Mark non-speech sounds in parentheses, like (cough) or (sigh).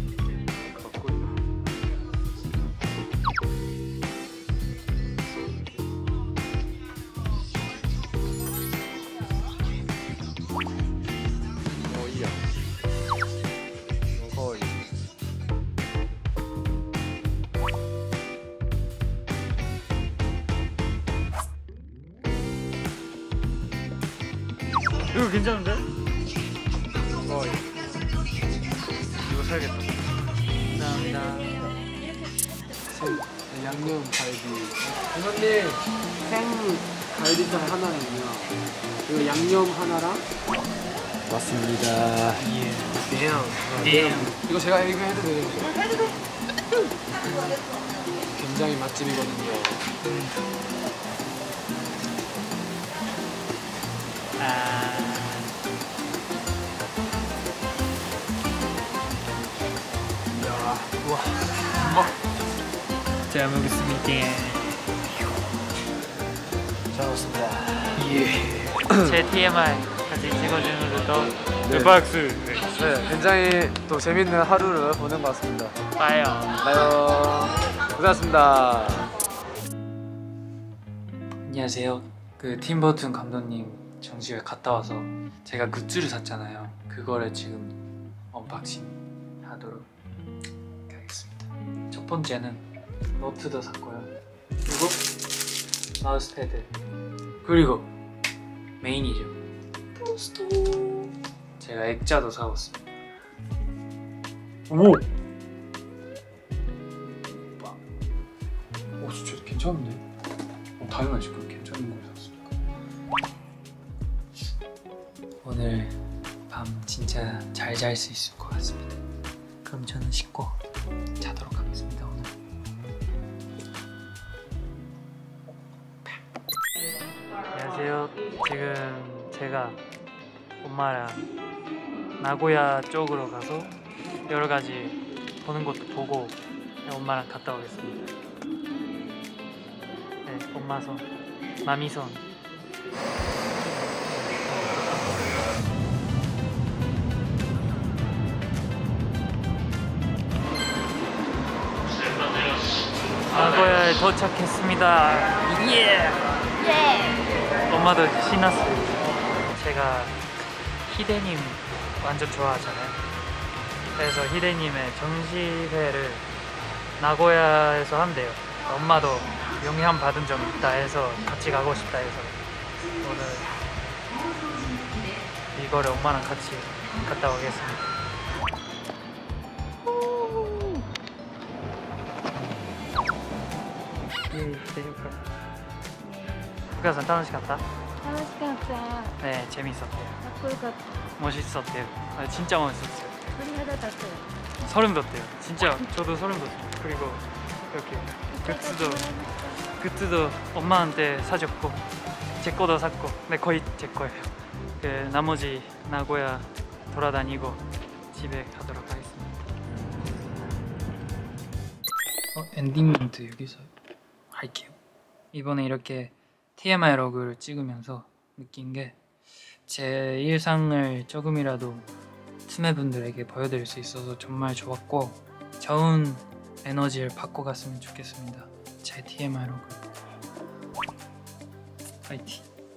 이거 괜찮은데? 거의. 이거 사야겠다. 감사합니다. 양념 갈비. 부모님 생 갈비살 하나는요. 그리고 양념 하나랑. 맞습니다. 예. 예. 이거 제가 이거 해도 되는 거죠? 굉장히 맛집이거든요. 아. 잘 먹겠습니다. 잘 먹습니다. 예. (clears throat) 제 TMI 같이 찍어주는 루토. 네. 박스. 네, 굉장히 또 재밌는 하루를 보낸 것 같습니다. 봐요. 봐요. 고생하셨습니다. 안녕하세요. 그 팀버튼 감독님 정시회 갔다 와서 제가 굿즈를 샀잖아요. 그거를 지금 언박싱 하도록 하겠습니다. 첫 번째는 노트도 샀고요. 그리고 마우스패드 그리고 메인이죠. 토스터. 제가 액자도 사왔습니다. 오. 오 진짜 괜찮은데? 어, 당연하지 그 괜찮은 걸 샀으니까 오늘 밤 진짜 잘 잘 수 있을 것 같습니다 그럼 저는 씻고 자도록 하겠습니다 안녕하세요 지금 제가 엄마랑 나고야 쪽으로 가서 여러 가지 보는 것도 보고 엄마랑 갔다 오겠습니다 네 엄마 손 마미 손 나고야에 도착했습니다 예 yeah. yeah. 엄마도 신났어요 제가 희대님 완전 좋아하잖아요. 그래서 희대님의 정시회를 나고야에서 한대요. 엄마도 용현 받은 적 있다 해서 같이 가고 싶다 해서 오늘 이거를 엄마랑 같이 갔다 오겠습니다. 예, 대륙 福さん楽しかった楽しかった네 재미있었대요. 꿀같아. 멋있었대요. 아, 진짜 멋있었어요. 우리 하다 땄어요. 소름 돋대요. 진짜 저도 소름 돋어요 그리고 이렇게 굿즈도 굿즈도 엄마한테 사줬고 제 거도 샀고 네 거의 제 거예요. 그 나머지 나고야 돌아다니고 집에 가도록 하겠습니다. 어, 엔딩 멘트 여기서 할게요. 이번에 이렇게 TMI 로그를 찍으면서 느낀 게 제 일상을 조금이라도 스매분들에게 보여드릴 수 있어서 정말 좋았고 좋은 에너지를 받고 갔으면 좋겠습니다. 제 TMI 로그. 파이팅.